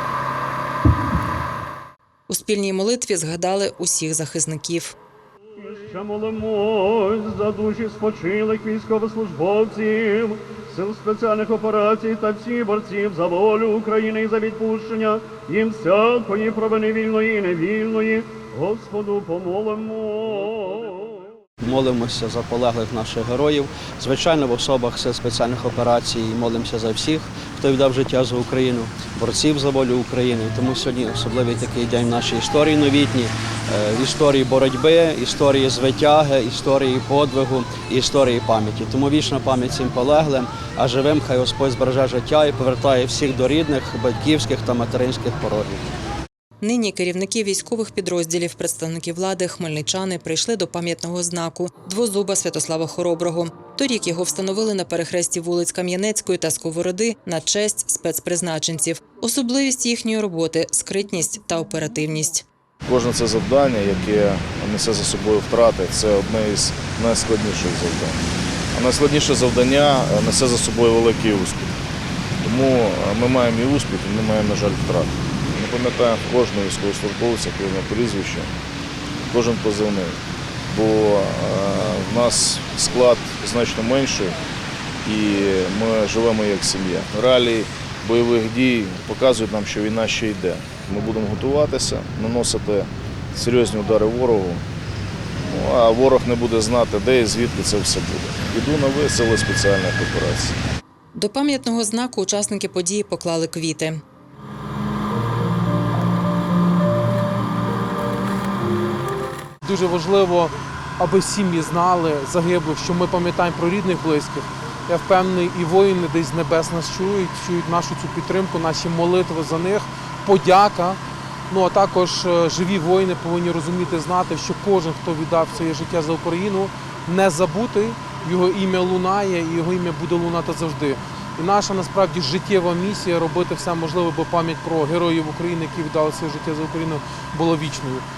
У спільній молитві згадали усіх захисників. Ще молимось за душі спочилих військовослужбовців, сил спеціальних операцій та всіх борців за волю України і за відпущення їм всякої провини вільної і невільної. Господу помолимо. Молимося за полеглих наших героїв, звичайно, в особах сил спеціальних операцій. Молимося за всіх, хто віддав життя за Україну, борців за волю України. Тому сьогодні особливий такий день в нашій історії новітній, е, історії боротьби, історії звитяги, історії подвигу і історії пам'яті. Тому вічна пам'ять цим полеглим, а живим хай Господь збереже життя і повертає всіх до рідних, батьківських та материнських порогів. Нині керівники військових підрозділів, представники влади, хмельничани прийшли до пам'ятного знаку двозуба Святослава Хороброго. Торік його встановили на перехресті вулиць Кам'янецької та Сковороди на честь спецпризначенців. Особливість їхньої роботи скритність та оперативність. Кожне це завдання, яке несе за собою втрати, це одне із найскладніших завдань. А найскладніше завдання несе за собою великий успіх. Тому е, ми маємо і успіх, і ми маємо, на жаль, втрати. Ми пам'ятаємо кожного військовослужбовця, кожне прізвище, кожен позивний. Бо е, в нас склад значно менший, і ми живемо як сім'я. Реалії бойових дій показують нам, що війна ще йде. Ми будемо готуватися, наносити серйозні удари ворогу. Ну, а ворог не буде знати, де і звідки це все буде. Іду на ви сили спеціальних операцій. До пам'ятного знаку учасники події поклали квіти. Дуже важливо, аби сім'ї знали загиблих, що ми пам'ятаємо про рідних близьких. Я впевнений, і воїни десь з небес нас чують, чують нашу цю підтримку, наші молитви за них, подяка. Ну а також е, живі воїни повинні розуміти, знати, що кожен, хто віддав своє життя за Україну, не забутий, його ім'я лунає і його ім'я буде лунати завжди. І наша насправді життєва місія робити все можливе, бо пам'ять про героїв України, які віддали своє життя за Україну, була вічною.